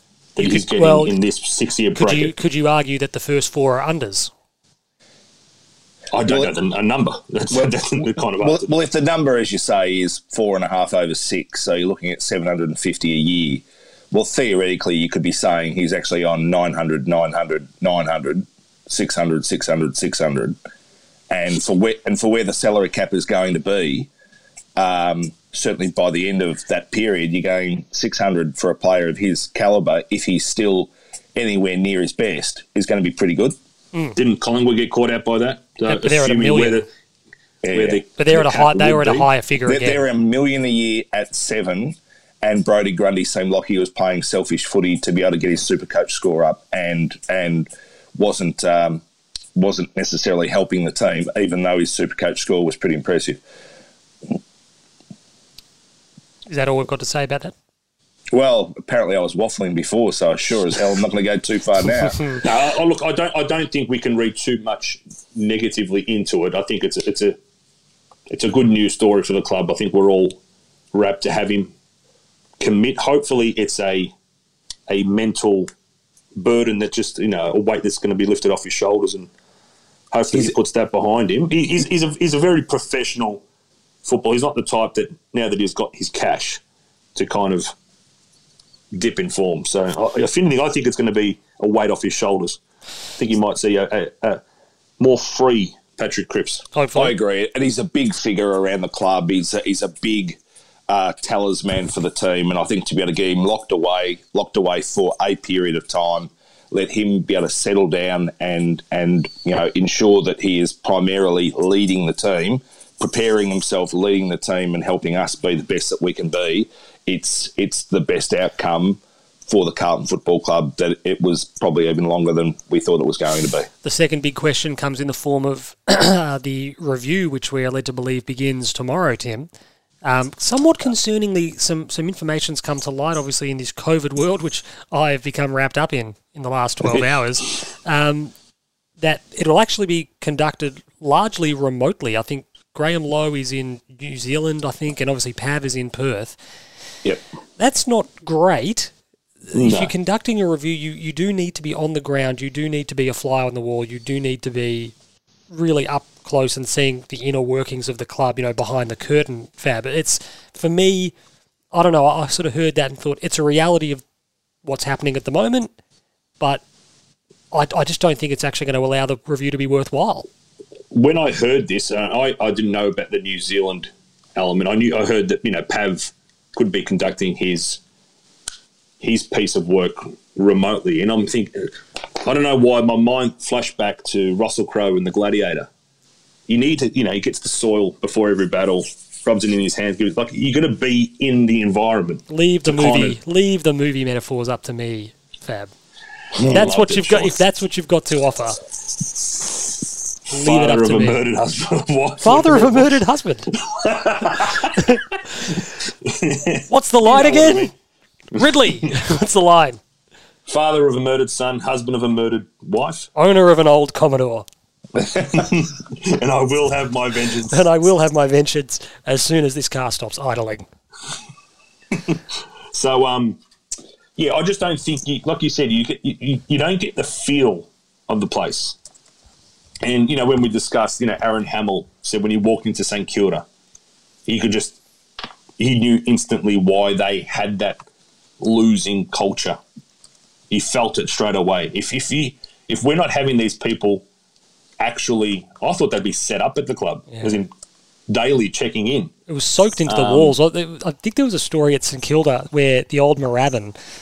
that You he's could- getting well, in this six-year Could bracket? you could you argue that the first four are unders? I don't Well, know the, a number. That's, well, that's the kind of Well, well, if the number, as you say, is four and a half over six, so you're looking at 750 a year, well, theoretically, you could be saying he's actually on 900, 900, 900, 600, 600, 600. And for where, and for where the salary cap is going to be, um, certainly by the end of that period, you're going 600 for a player of his calibre, if he's still anywhere near his best, is going to be pretty good. Didn't Collingwood get caught out by that? So Yeah, but they're at a million. where the- where the- But they're the at a cap high. They were at a higher figure They're, again. they're a million a year at seven, and Brodie Grundy seemed like he was playing selfish footy to be able to get his super coach score up, and and wasn't um, wasn't necessarily helping the team, even though his super coach score was pretty impressive. Is that all we've got to say about that? Well, apparently I was waffling before, so I sure as hell I'm not going to go too far now. No, uh, oh, look, I don't. I don't think we can read too much negatively into it. I think it's a, it's a it's a good news story for the club. I think we're all rapt to have him commit. Hopefully, it's a a mental burden that just you know a weight that's going to be lifted off his shoulders, and hopefully he puts that behind him. He, he's he's a, he's a very professional footballer. He's not the type that now that he's got his cash to kind of dip in form. So, I- if anything, I think it's going to be a weight off his shoulders. I think you might see a, a, a more free Patrick Cripps. Hopefully. I agree, and he's a big figure around the club. He's a, he's a big uh, talisman for the team, and I think to be able to get him locked away, locked away for a period of time, let him be able to settle down and and you know ensure that he is primarily leading the team, preparing himself, leading the team, and helping us be the best that we can be. It's it's the best outcome for the Carlton Football Club that it was probably even longer than we thought it was going to be. The second big question comes in the form of the review, which we are led to believe begins tomorrow, Tim. Um, somewhat concerningly, some some information's come to light, obviously, in this COVID world, which I have become wrapped up in in the last 12 hours, um, that it'll actually be conducted largely remotely. I think Graham Lowe is in New Zealand, I think, and obviously Pav is in Perth. Yep. That's not great. If you're conducting a review, you, you do need to be on the ground. You do need to be a fly on the wall. You do need to be really up close and seeing the inner workings of the club, you know, behind the curtain, Fab. It's, for me, I don't know, I, I sort of heard that and thought it's a reality of what's happening at the moment, but I, I just don't think it's actually going to allow the review to be worthwhile. When I heard this, uh, I, I didn't know about the New Zealand element. I knew I heard that you know Pav could be conducting his his piece of work remotely, and I'm thinking, I don't know why my mind flashed back to Russell Crowe in The Gladiator. You need to, you know, he gets the soil before every battle, rubs it in his hands. gives- Like you're going to be in the environment. Leave the To kind movie, of- leave the movie metaphors up to me, Fab. That's what you've the got. If that's what you've got to offer, leave it Father up of to a me. murdered husband, wife. Father of a murdered husband. What's the line You know what I again? mean. Ridley. What's the line? Father of a murdered son, husband of a murdered wife, Owner of an old Commodore. and I will have my vengeance. And I will have my vengeance as soon as this car stops idling. So, um, yeah, I just don't think, you, like you said, you, you you don't get the feel of the place. And you know, when we discussed, you know, Aaron Hamill said when he walked into St Kilda, he could just he knew instantly why they had that losing culture. He felt it straight away. If if he, if we're not having these people actually, I thought they'd be set up at the club, as in daily checking in. It was soaked into the Um, walls. I I think there was a story at St Kilda where the old Moorabbin,